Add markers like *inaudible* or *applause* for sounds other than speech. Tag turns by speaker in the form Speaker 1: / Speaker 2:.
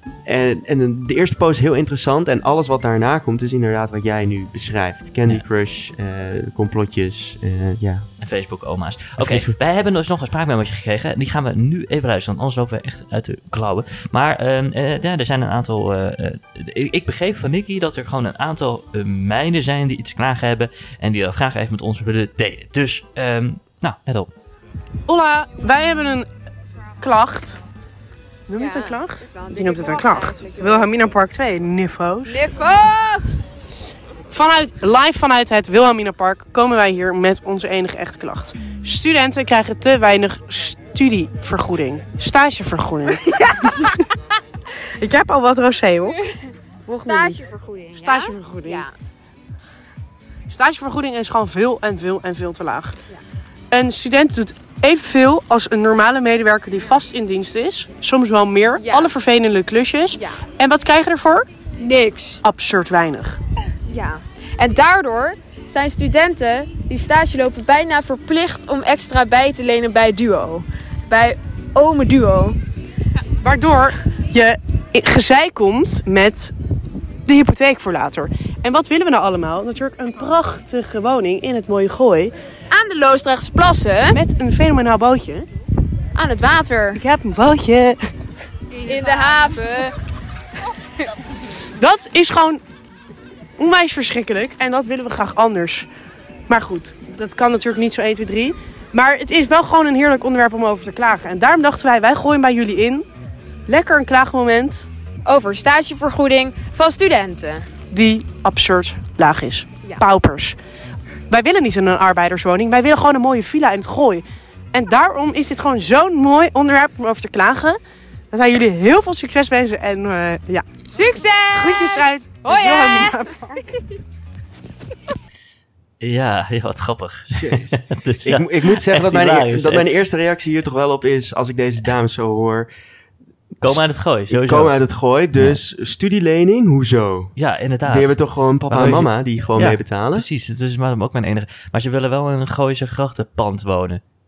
Speaker 1: En, en de eerste post is heel interessant. En alles wat daarna komt is inderdaad wat jij nu beschrijft. Candy
Speaker 2: Ja.
Speaker 1: Crush, eh, complotjes, eh, ja.
Speaker 2: En Facebook-oma's. Oké,
Speaker 1: Facebook.
Speaker 2: wij hebben dus nog een spraakmemootje gekregen. En die gaan we nu even luisteren, anders lopen we echt uit de klauwen. Maar ehm, eh, ja, er zijn een aantal... ik, ik begreep van Nicky dat er gewoon een aantal meiden zijn die iets klagen hebben. En die dat graag even met ons willen delen. Dus, ehm, nou, let op.
Speaker 3: Hola, wij hebben een klacht. Noem je het een klacht? Je noemt het een
Speaker 4: klacht.
Speaker 3: Wilhelmina Park 2, Nifo's.
Speaker 4: Niveau!
Speaker 3: Vanuit, live vanuit het Wilhelmina Park komen wij hier met onze enige echte klacht. Studenten krijgen te weinig studievergoeding. Stagevergoeding. *laughs* *laughs* Ik heb al wat rosé hoor.
Speaker 4: Stagevergoeding.
Speaker 3: Stagevergoeding.
Speaker 4: Ja.
Speaker 3: Stagevergoeding is gewoon veel en veel en veel te laag. Een student doet evenveel als een normale medewerker die vast in dienst is. Soms wel meer.
Speaker 4: Ja.
Speaker 3: Alle vervelende klusjes.
Speaker 4: Ja.
Speaker 3: En wat krijg je ervoor?
Speaker 4: Niks.
Speaker 3: Absurd weinig.
Speaker 4: Ja. En daardoor zijn studenten die stage lopen bijna verplicht om extra bij te lenen bij Duo. Bij Ome Duo.
Speaker 3: Waardoor je gezeik komt met de hypotheek voor later. En wat willen we nou allemaal? Natuurlijk een prachtige woning in het mooie Gooi.
Speaker 4: Aan de Loosdrechtse plassen.
Speaker 3: Met een fenomenaal bootje.
Speaker 4: Aan het water.
Speaker 3: Ik heb een bootje.
Speaker 4: In de haven.
Speaker 3: Dat is gewoon onwijs verschrikkelijk. En dat willen we graag anders. Maar goed, dat kan natuurlijk niet zo 1, 2, 3. Maar het is wel gewoon een heerlijk onderwerp om over te klagen. En daarom dachten wij, wij gooien bij jullie in. Lekker een klaagmoment
Speaker 4: Over stagevergoeding van studenten.
Speaker 3: die absurd laag is.
Speaker 4: Ja.
Speaker 3: Paupers. Wij willen niet in een arbeiderswoning. Wij willen gewoon een mooie villa in het gooi. En daarom is dit gewoon zo'n mooi onderwerp om over te klagen. Dan zijn jullie heel veel succes wensen. En eh, ja,
Speaker 4: Succes!
Speaker 3: groetjes uit.
Speaker 4: Hoi,
Speaker 2: Ja, ja wat grappig. *laughs* Dus
Speaker 1: Ik,
Speaker 2: ja,
Speaker 1: ik moet zeggen dat mijn, dat mijn eerste reactie hier toch wel op is... als ik deze dames zo hoor...
Speaker 2: Komen uit het gooi, sowieso.
Speaker 1: komen uit het gooi, dus studielening, hoezo?
Speaker 2: Ja, inderdaad.
Speaker 1: Die hebben toch gewoon papa
Speaker 2: Maar
Speaker 1: en mama die gewoon mee betalen?
Speaker 2: Precies, het is maar ook mijn enige. Maar ze willen wel in een Gooise grachtenpand wonen.